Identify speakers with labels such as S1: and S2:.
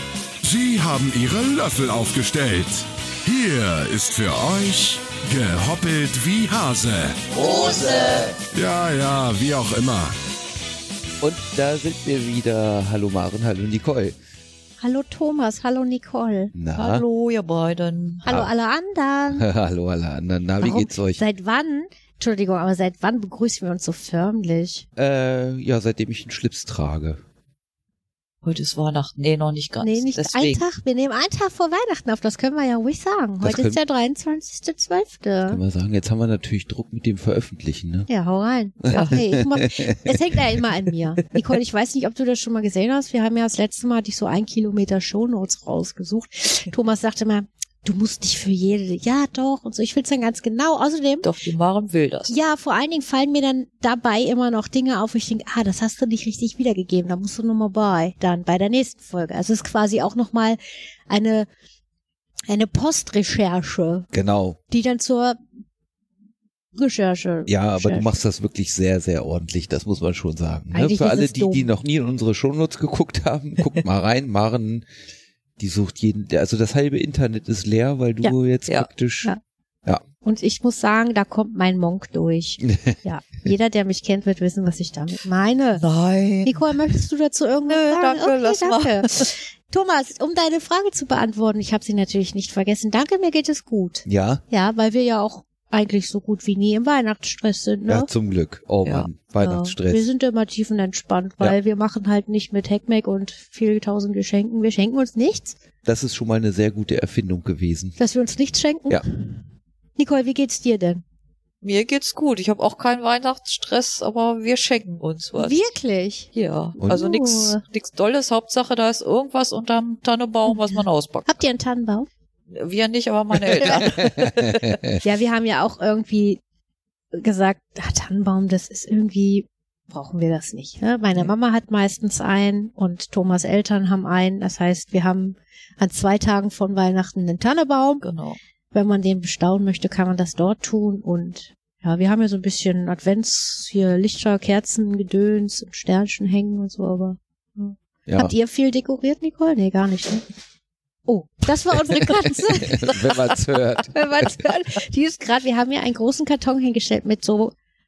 S1: Sie haben Ihre Löffel aufgestellt. Hier ist für euch gehoppelt wie Hase.
S2: Hose!
S1: Ja, ja, wie auch immer.
S3: Und da sind wir wieder. Hallo Maren, hallo Nicole.
S4: Hallo Thomas, hallo Nicole.
S3: Na,
S2: Hallo, ihr beiden.
S4: Hallo
S3: Ah.
S4: alle anderen.
S3: hallo alle anderen. Na, wie
S4: Warum-
S3: geht's euch?
S4: Seit wann? Entschuldigung, aber seit wann begrüßen wir uns so förmlich?
S3: äh, ja, seitdem ich einen Schlips trage.
S2: Heute ist Weihnachten. Nee, noch nicht ganz.
S4: nee, nicht
S2: Deswegen.
S4: ein Tag. Wir nehmen einen Tag vor Weihnachten auf. Das können wir ja ruhig sagen.
S3: Das
S4: Heute ist der 23.12.
S3: Kann man sagen, jetzt haben wir natürlich Druck mit dem Veröffentlichen, ne?
S4: Ja, hau rein.
S2: Ja.
S4: Hey, ich mach, es hängt ja immer an mir. Nicole, ich weiß nicht, ob du das schon mal gesehen hast. Wir haben ja das letzte Mal hatte ich so ein Kilometer Shownotes rausgesucht. Thomas sagte mal, du musst nicht für jede, ja doch und so. Ich will's dann ganz genau. Außerdem
S2: Doch, die Maren will das.
S4: Ja, vor allen Dingen fallen mir dann dabei immer noch Dinge auf, wo ich denke, ah, das hast du nicht richtig wiedergegeben, da musst du nochmal bei, dann bei der nächsten Folge. Also es ist quasi auch nochmal eine, eine Postrecherche,
S3: Genau.
S4: die dann zur Recherche.
S3: Ja, aber du
S4: Recherche.
S3: machst das wirklich sehr, sehr ordentlich, das muss man schon sagen. Ne?
S4: Eigentlich
S3: Für
S4: ist
S3: alle,
S4: es
S3: die,
S4: dumm.
S3: die noch nie in unsere Shownotes geguckt haben, guckt mal rein. Maren, die sucht jeden, also das halbe Internet ist leer, weil du jetzt
S2: Ja.
S3: praktisch,
S4: Ja. Und ich muss sagen, da kommt mein Monk durch. ja, jeder, der mich kennt, wird wissen, was ich damit meine.
S2: Nein.
S4: Nicole, möchtest du dazu irgendwas
S2: Nö,
S4: sagen?
S2: danke, lass mal.
S4: okay, danke. Thomas, um deine Frage zu beantworten, ich habe sie natürlich nicht vergessen. Danke, mir geht es gut.
S3: ja,
S4: Ja, weil wir ja auch eigentlich so gut wie nie im Weihnachtsstress sind, ne?
S3: ja, zum Glück. Oh
S2: Ja.
S3: Mann,
S4: Ja.
S3: Weihnachtsstress.
S4: Wir sind immer tiefenentspannt, weil wir machen halt nicht mit Heckmeck und viel tausend Geschenken. Wir schenken uns nichts,
S3: Das ist schon mal eine sehr gute Erfindung gewesen.
S4: dass wir uns nichts schenken.
S3: Ja.
S4: Nicole, wie geht's dir denn?
S2: Mir geht's gut. Ich habe auch keinen Weihnachtsstress, aber wir schenken uns was.
S4: Wirklich?
S2: Ja,
S3: Und-
S2: also nix,
S4: Oh.
S2: nix Dolles. Hauptsache, da ist irgendwas unterm Tannebaum, was man auspackt.
S4: Habt ihr einen Tannenbaum?
S2: Wir nicht, aber meine Eltern.
S4: ja, wir haben ja auch irgendwie gesagt, ah, Tannenbaum, das ist irgendwie, brauchen wir das nicht. Ne? Meine
S2: Nee.
S4: Mama hat meistens einen und Thomas Eltern haben einen. Das heißt, wir haben an zwei Tagen von Weihnachten einen Tannenbaum.
S2: genau.
S4: wenn man den bestaunen möchte, kann man das dort tun und ja, wir haben ja so ein bisschen Advents hier Lichter, Kerzen, Gedöns und Sternchen hängen und so, aber
S3: ja.
S4: habt ihr viel dekoriert, Nicole? Nee, gar nicht. Ne? Oh, das war unsere Katze.
S3: Wenn man es hört.
S4: Wenn man's hört. die ist gerade, wir haben ja einen großen Karton hingestellt mit so